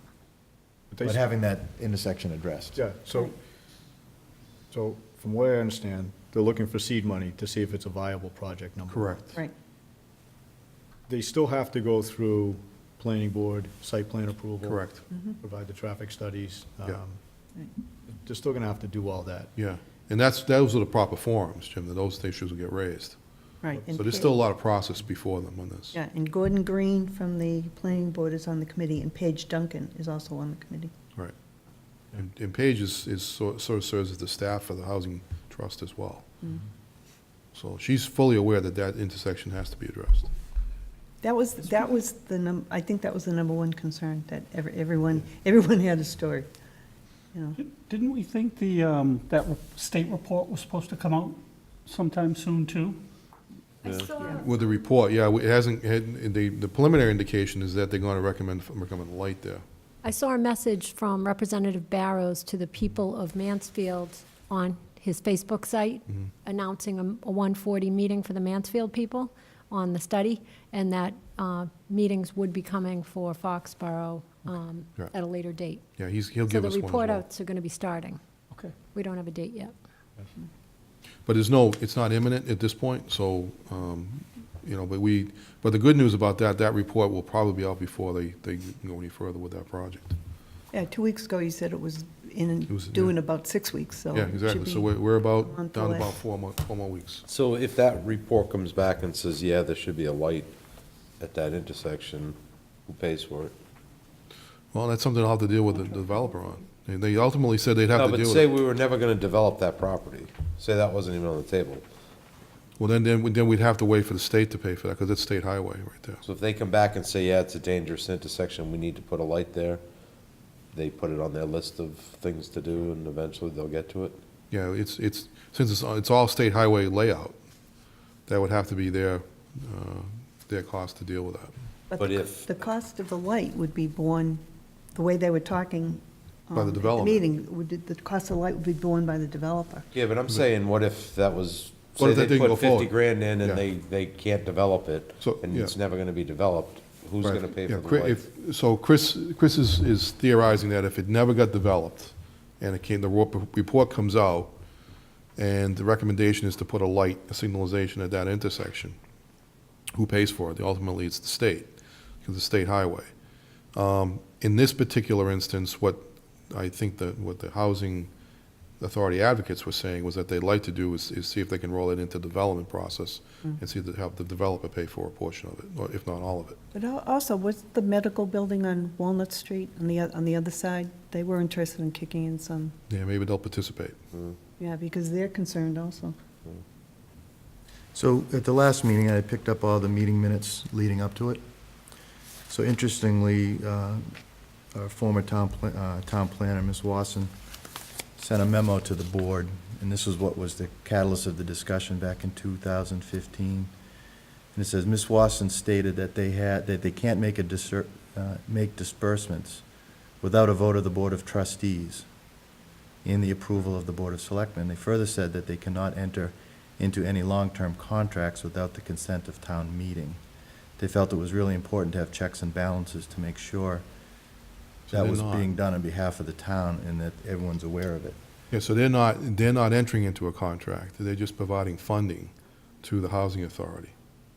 But they- but having that intersection addressed. Yeah, so, so from what I understand, they're looking for seed money to see if it's a viable project number. one. Correct. Right, They still have to go through planning board, site plan approval. Correct. Provide the traffic studies. Yeah. um, Right. They're still gonna have to do all that. Yeah. And that's, those are the proper forums, Jim, that those issues will get raised. right. So there's still a lot of process before them on this. Yeah, and Gordon Green from the planning board is on the committee, and Paige Duncan is also on the committee. Right. And, and Paige is, is sor- sort of serves as the staff for the Housing Trust as well. So she's fully aware that that intersection has to be addressed. That was, that was the num, I think that was the number one concern, that every- everyone, everyone had a story, you know. Didn't we think the, um, that re- state report was supposed to come out sometime soon, too? I saw, With the report, yeah, it hasn't, had- the, the preliminary indication is that they're going to recommend, recommend light there. I saw a message from Representative Barrows to the people of Mansfield on his Facebook site Mm-hmm. announcing a a 140 meeting for the Mansfield people on the study, and that uh, meetings would be coming for Foxborough um, Yeah. at a later date. Yeah, he's, he'll So give the us one as report well. outs are going to be starting. Okay. We don't have a date yet. But there's no, it's not imminent at this point, so, um, you know, but we, but the good news about that, that report will probably be out before they, they go any further with that project. Yeah, two weeks ago, you said it was in, It was- due in about six weeks, so. Yeah, Oh, it should exactly. So be- we're, we're about, month down away. about four more, four more weeks. So if that report comes back and says, yeah, there should be a light at that intersection, who pays for it? Well, that's something I'll have to deal with the developer on. And they ultimately said they'd No, have to but deal with say it. we were never gonna develop that property, say that wasn't even on the table. Well, then, then, we- then we'd have to wait for the state to pay for that, because it's state highway right there. So if they come back and say, yeah, it's a dangerous intersection, we need to put a light there, they put it on their list of things to do and eventually they'll get to it? Yeah, it's, it's, since it's, it's all state highway layout, that would have to be their, uh, their cost to deal with that. but the- if- The cost of the light would be borne, the way they were talking. By the um, at development. Meeting, would, the cost of the light would be borne by the developer. Yeah, but I'm saying, what if that was, What say if that they didn't go put fifty forward? grand in Yeah. and they, they can't develop it, So, and yeah. it's never gonna be developed, who's Right. gonna pay Yeah, for the Chri- light? if- So Chris, Chris is, is theorizing that if it never got developed, and it came, the ro- report comes out, and the recommendation is to put a light, a signalization at that intersection, who pays for it? Ultimately, it's the state, because it's a state highway. Um, In this particular instance, what I think that, what the housing authority advocates were saying was that they'd like to do is, is see if they can roll it into development process, and see to have the developer pay for a portion of it, or if not all of it. But al- also, was the medical building on Walnut Street, on the, oth- on the other side, they were interested in kicking in some, Yeah, maybe they'll participate. yeah, because they're concerned also. So at the last meeting, I picked up all the meeting minutes leading up to it. So interestingly, uh, our former town, pla- uh, town planner, Ms. Wasson, sent a memo to the board, and this is what was the catalyst of the discussion back in 2015. And it says, Ms. Wasson stated that they had, that they can't make a discer, uh, make disbursements without a vote of the Board of Trustees and the approval of the Board of Selectmen. They further said that they cannot enter into any long-term contracts without the consent of town meeting. They felt it was really important to have checks and balances to make sure So that they're was not. being done on behalf of the town and that everyone's aware of it. Yeah, so they're not, they're not entering into a contract, they're just providing funding to the housing authority.